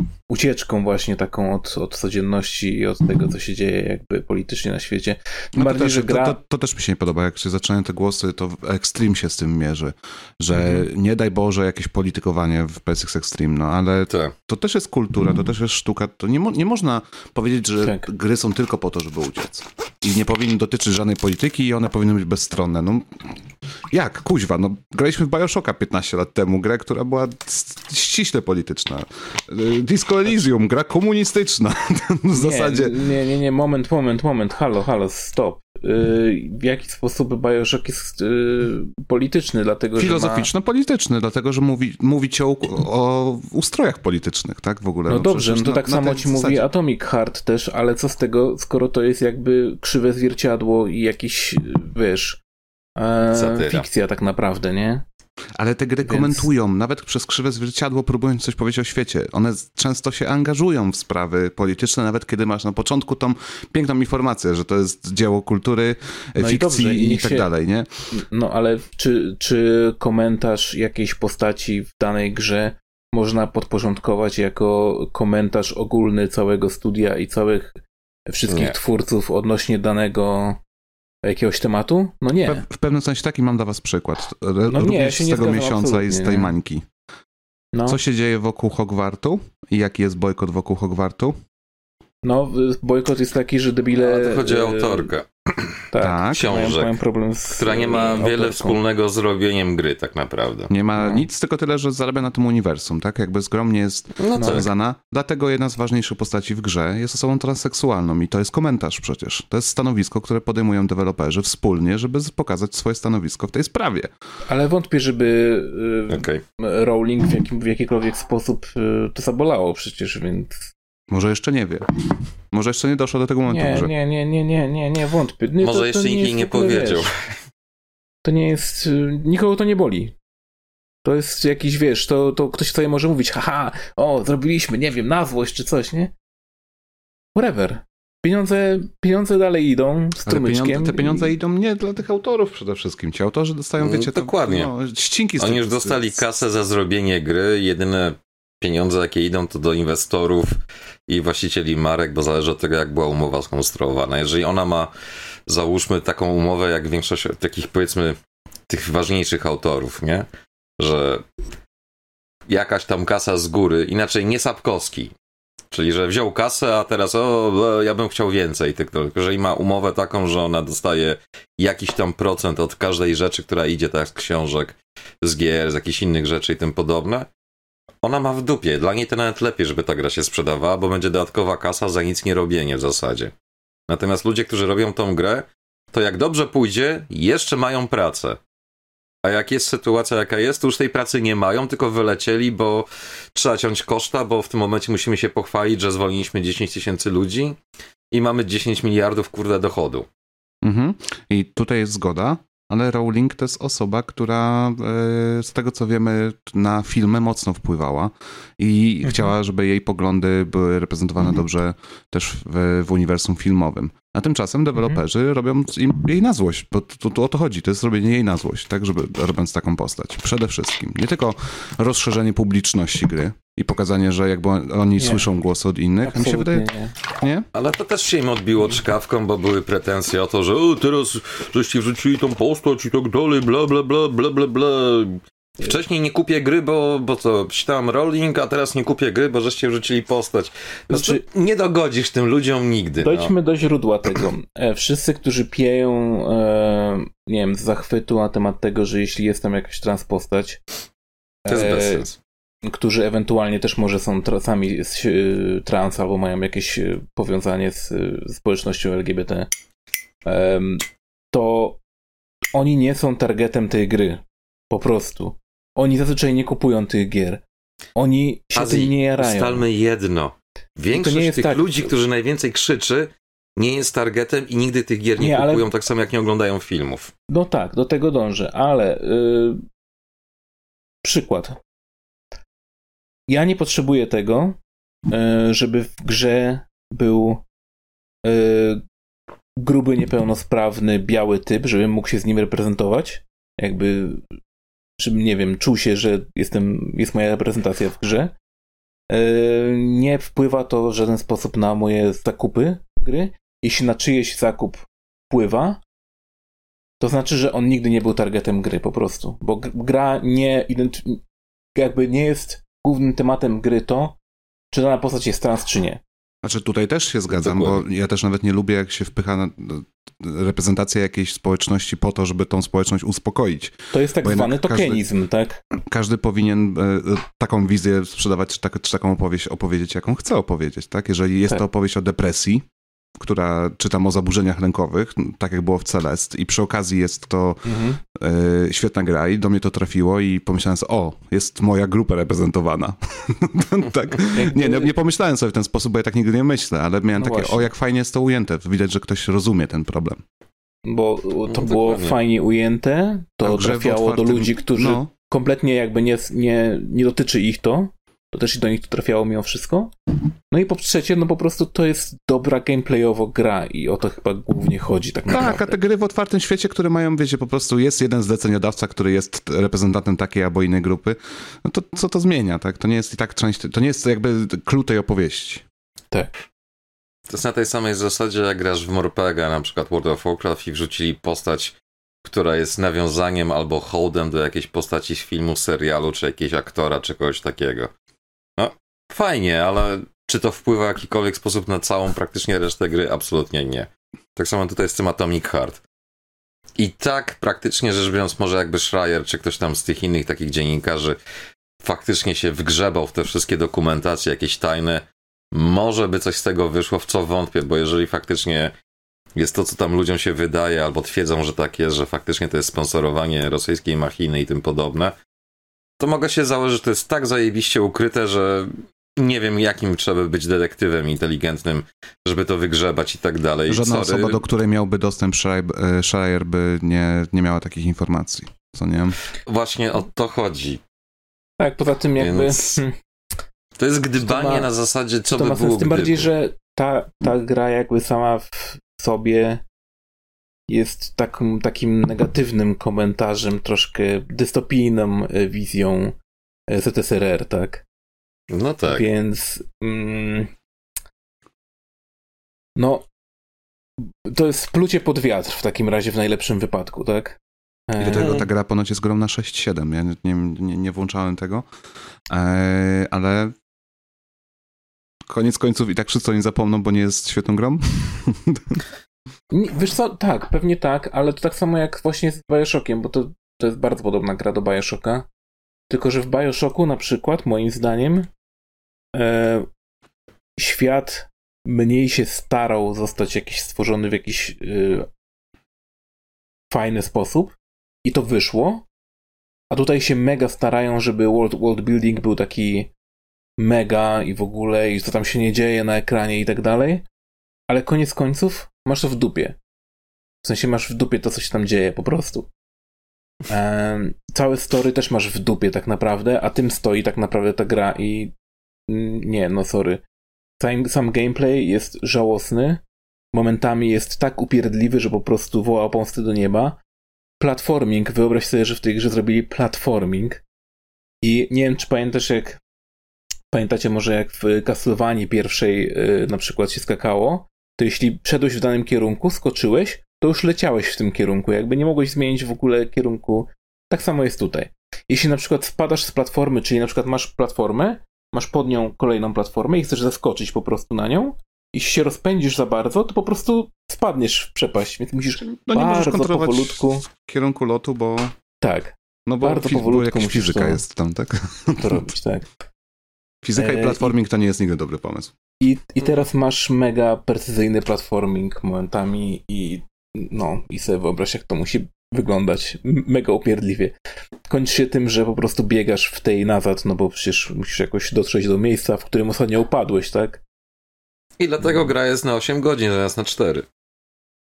Ucieczką właśnie taką od, od codzienności i od tego, co się dzieje jakby politycznie na świecie. No bardziej, to, też, że gra... to, to, to, też mi się nie podoba, jak się zaczynają te głosy, to Extreme się z tym mierzy, że mhm. nie daj Boże jakieś politykowanie w PSX Extreme, no ale tak. to też jest kultura, to też jest sztuka, to nie, mo nie można powiedzieć, że tak. gry są tylko po to, żeby uciec. I nie powinny dotyczyć żadnej polityki i one powinny być bezstronne. No jak? Kuźwa, no graliśmy w Bioshocka 15 lat temu, grę, która była ściśle polityczna. Disco Elysium, gra komunistyczna. w nie, zasadzie. Nie, nie, nie, moment, moment, moment, halo, halo, stop. Yy, w jaki sposób Bioshock jest yy, polityczny, dlatego Filozoficzno-polityczny, dlatego że mówi, mówi ci o, o, ustrojach politycznych, tak, w ogóle. No, no dobrze, no to tak samo ci mówi Atomic Heart też, ale co z tego, skoro to jest jakby krzywe zwierciadło i jakiś, wiesz, e, fikcja tak naprawdę, nie? Ale te gry Więc... komentują, nawet przez krzywe zwierciadło próbując coś powiedzieć o świecie. One często się angażują w sprawy polityczne, nawet kiedy masz na początku tą piękną informację, że to jest dzieło kultury, no fikcji i, dobrze, i, i tak się... dalej, nie? No ale czy, czy komentarz jakiejś postaci w danej grze można podporządkować jako komentarz ogólny całego studia i całych wszystkich nie. twórców odnośnie danego jakiegoś tematu? No nie. w pewnym sensie taki mam dla was przykład. No Również nie, ja z tego miesiąca i z tej mańki. No. Co się dzieje wokół Hogwartu i jaki jest bojkot wokół Hogwartu? No, bojkot jest taki, że debile... No, to chodzi o autorkę. Tak, tak. książek, mają, problem z, która nie ma wiele wspólnego z robieniem gry tak naprawdę. Nie ma no. nic, tylko tyle, że zarabia na tym uniwersum, tak? Jakby skromnie jest no związana. Tak. Dlatego jedna z ważniejszych postaci w grze jest osobą transseksualną i to jest komentarz przecież. To jest stanowisko, które podejmują deweloperzy wspólnie, żeby pokazać swoje stanowisko w tej sprawie. Ale wątpię, żeby y, okay. Rowling w, jakim, w jakikolwiek sposób y, to zabolało przecież, więc może jeszcze nie wie. Może jeszcze nie doszło do tego momentu. Nie, nie, nie, nie, nie, nie, nie, wątpię. Nie, Może to, jeszcze nikt jej nie powiedział. Wiesz, to nie jest. Y, nikogo to nie boli. To jest jakiś, wiesz, to, to ktoś sobie może mówić, haha, o, zrobiliśmy, nie wiem, na złość czy coś, nie? Whatever. Pieniądze, pieniądze dalej idą z pieniądze, te pieniądze i... idą nie dla tych autorów przede wszystkim. Ci autorzy dostają, wiecie, no, dokładnie. To, no, ścinki Oni już dostali kasę za zrobienie gry. Jedyne pieniądze, jakie idą, to do inwestorów i właścicieli marek, bo zależy od tego, jak była umowa skonstruowana. Jeżeli ona ma, załóżmy, taką umowę, jak większość takich, powiedzmy, tych ważniejszych autorów, nie? Że jakaś tam kasa z góry, inaczej nie Sapkowski, Czyli, że wziął kasę, a teraz, o, ja bym chciał więcej. Tylko, jeżeli ma umowę taką, że ona dostaje jakiś tam procent od każdej rzeczy, która idzie tak z książek, z gier, z jakichś innych rzeczy i tym podobne, ona ma w dupie. Dla niej to nawet lepiej, żeby ta gra się sprzedawała, bo będzie dodatkowa kasa za nic nie robienie w zasadzie. Natomiast ludzie, którzy robią tą grę, to jak dobrze pójdzie, jeszcze mają pracę. A jak jest sytuacja, jaka jest, to już tej pracy nie mają, tylko wylecieli, bo trzeba ciąć koszta, bo w tym momencie musimy się pochwalić, że zwolniliśmy 10 tysięcy ludzi i mamy 10 miliardów, kurde, dochodu. Mhm. I tutaj jest zgoda, ale Rowling to jest osoba, która e, z tego co wiemy na filmy mocno wpływała i mhm. chciała, żeby jej poglądy były reprezentowane mhm. dobrze też w, w uniwersum filmowym. A tymczasem mhm. deweloperzy mhm. robią im, jej na złość, bo tu, tu o to chodzi, to jest robienie jej na złość, tak, żeby robiąc taką postać. Przede wszystkim. Nie tylko rozszerzenie publiczności gry i pokazanie, że jakby oni nie. słyszą głos od innych. Absolutnie mi się wydaje, nie. nie. Ale to też się im odbiło czkawką, bo były pretensje o to, że o, teraz żeście wrzucili tą postać i tak dalej, bla bla bla bla bla bla. Wcześniej nie kupię gry, bo, bo co, czytałem rolling, a teraz nie kupię gry, bo żeście wrzucili postać. No znaczy, nie dogodzisz tym ludziom nigdy. No. Dojdźmy no. do źródła tego. E, wszyscy, którzy pieją, e, nie wiem, z zachwytu na temat tego, że jeśli jest tam jakaś transpostać, to jest e, bez sensu. Którzy ewentualnie też może są sami trans albo mają jakieś e, powiązanie z, z społecznością LGBT, to oni nie są targetem tej gry. Po prostu. Oni zazwyczaj nie kupują tych gier. Oni się Azji, tym nie jarają. Ustalmy jedno. Większość tych tak, ludzi, którzy najwięcej krzyczy, nie jest targetem i nigdy tych gier nie, nie kupują, ale... tak samo jak nie oglądają filmów. No tak, do tego dążę, ale yy... przykład. Ja nie potrzebuję tego, yy, żeby w grze był yy, gruby, niepełnosprawny, biały typ, żebym mógł się z nim reprezentować. Jakby żebym, nie wiem, czuł się, że jestem, jest moja reprezentacja w grze. Nie wpływa to w żaden sposób na moje zakupy gry. Jeśli na czyjeś zakup wpływa, to znaczy, że on nigdy nie był targetem gry po prostu. Bo gra nie jakby nie jest głównym tematem gry to, czy dana postać jest trans, czy nie. Znaczy tutaj też się zgadzam, Dokładnie. bo ja też nawet nie lubię, jak się wpycha na reprezentację jakiejś społeczności po to, żeby tą społeczność uspokoić. To jest tak bo zwany tokenizm, każdy, tak? Każdy powinien e, taką wizję sprzedawać, czy, tak, czy taką opowieść opowiedzieć, jaką chce opowiedzieć, tak? Jeżeli jest tak. to opowieść o depresji, która czytam o zaburzeniach lękowych, tak jak było w Celest i przy okazji jest to mhm. y, świetna gra i do mnie to trafiło i pomyślałem sobie, o, jest moja grupa reprezentowana. tak. nie, nie, nie, pomyślałem sobie w ten sposób, bo ja tak nigdy nie myślę, ale miałem no takie, właśnie. o, jak fajnie jest to ujęte. Widać, że ktoś rozumie ten problem. Bo to no, było fajnie ujęte, to trafiało otwartym... do ludzi, którzy no. kompletnie jakby nie, nie, nie dotyczy ich to, to też i do nich to trafiało mimo wszystko. No i po trzecie, no po prostu to jest dobra gameplayowo gra i o to chyba głównie chodzi tak naprawdę. Tak, a te gry w otwartym świecie, które mają, wiecie, po prostu jest jeden zleceniodawca, który jest reprezentantem takiej albo innej grupy, no to co to zmienia, tak? To nie jest i tak część, to nie jest jakby klucz tej opowieści. Tak. To jest na tej samej zasadzie, jak grasz w Morpega, na przykład World of Warcraft i wrzucili postać, która jest nawiązaniem albo hołdem do jakiejś postaci z filmu, serialu, czy jakiegoś aktora, czy kogoś takiego. Fajnie, ale czy to wpływa w jakikolwiek sposób na całą praktycznie resztę gry? Absolutnie nie. Tak samo tutaj z tym Atomic Heart. I tak praktycznie rzecz biorąc, może jakby Schreier, czy ktoś tam z tych innych takich dziennikarzy faktycznie się wgrzebał w te wszystkie dokumentacje, jakieś tajne, może by coś z tego wyszło, w co wątpię, bo jeżeli faktycznie jest to, co tam ludziom się wydaje, albo twierdzą, że tak jest, że faktycznie to jest sponsorowanie rosyjskiej machiny i tym podobne, to mogę się założyć, że to jest tak zajebiście ukryte, że nie wiem, jakim trzeba być detektywem inteligentnym, żeby to wygrzebać i tak dalej. Żadna Sorry. osoba, do której miałby dostęp Schreier, e, by nie, nie miała takich informacji, co nie? Właśnie o to chodzi. Tak, poza tym jakby... Więc... To jest gdybanie to ma, na zasadzie, co to by ma było sens, Tym bardziej, że ta, ta gra jakby sama w sobie jest takim, takim negatywnym komentarzem, troszkę dystopijną e, wizją e, ZSRR, tak? No tak. Więc mm, no to jest plucie pod wiatr w takim razie w najlepszym wypadku, tak? I do tego ta gra ponoć jest grą na 6-7. Ja nie, nie, nie włączałem tego, ale koniec końców i tak wszyscy nie zapomną, bo nie jest świetną grą. Wiesz co, tak, pewnie tak, ale to tak samo jak właśnie z Bioshockiem, bo to, to jest bardzo podobna gra do Bioshocka. Tylko, że w Bioshocku na przykład, moim zdaniem, e, świat mniej się starał zostać jakiś stworzony w jakiś e, fajny sposób i to wyszło. A tutaj się mega starają, żeby world, world building był taki mega i w ogóle i co tam się nie dzieje na ekranie i tak dalej. Ale koniec końców masz to w dupie. W sensie masz w dupie to, co się tam dzieje po prostu. Całe story też masz w dupie tak naprawdę, a tym stoi tak naprawdę ta gra i nie, no sorry. Sam, sam gameplay jest żałosny, momentami jest tak upierdliwy, że po prostu woła pomsty do nieba. Platforming, wyobraź sobie, że w tej grze zrobili platforming i nie wiem, czy pamiętasz jak pamiętacie może jak w Castlevanii pierwszej yy, na przykład się skakało, to jeśli szedłeś w danym kierunku, skoczyłeś, to już leciałeś w tym kierunku, jakby nie mogłeś zmienić w ogóle kierunku. Tak samo jest tutaj. Jeśli na przykład spadasz z platformy, czyli na przykład masz platformę, masz pod nią kolejną platformę i chcesz zaskoczyć po prostu na nią, jeśli się rozpędzisz za bardzo, to po prostu spadniesz w przepaść, więc musisz no, nie bardzo kontrolować powolutku... kierunku lotu, bo... Tak. No bo bardzo powolutku musisz fizyka to, jest tam, tak? To robić, tak. Fizyka i e, platforming to nie jest nigdy dobry pomysł. I, I teraz masz mega precyzyjny platforming momentami i no, i sobie wyobraź, jak to musi wyglądać mega upierdliwie. Kończy się tym, że po prostu biegasz w tej nazad, no bo przecież musisz jakoś dotrzeć do miejsca, w którym ostatnio upadłeś, tak? I dlatego gra jest na 8 godzin zamiast na 4.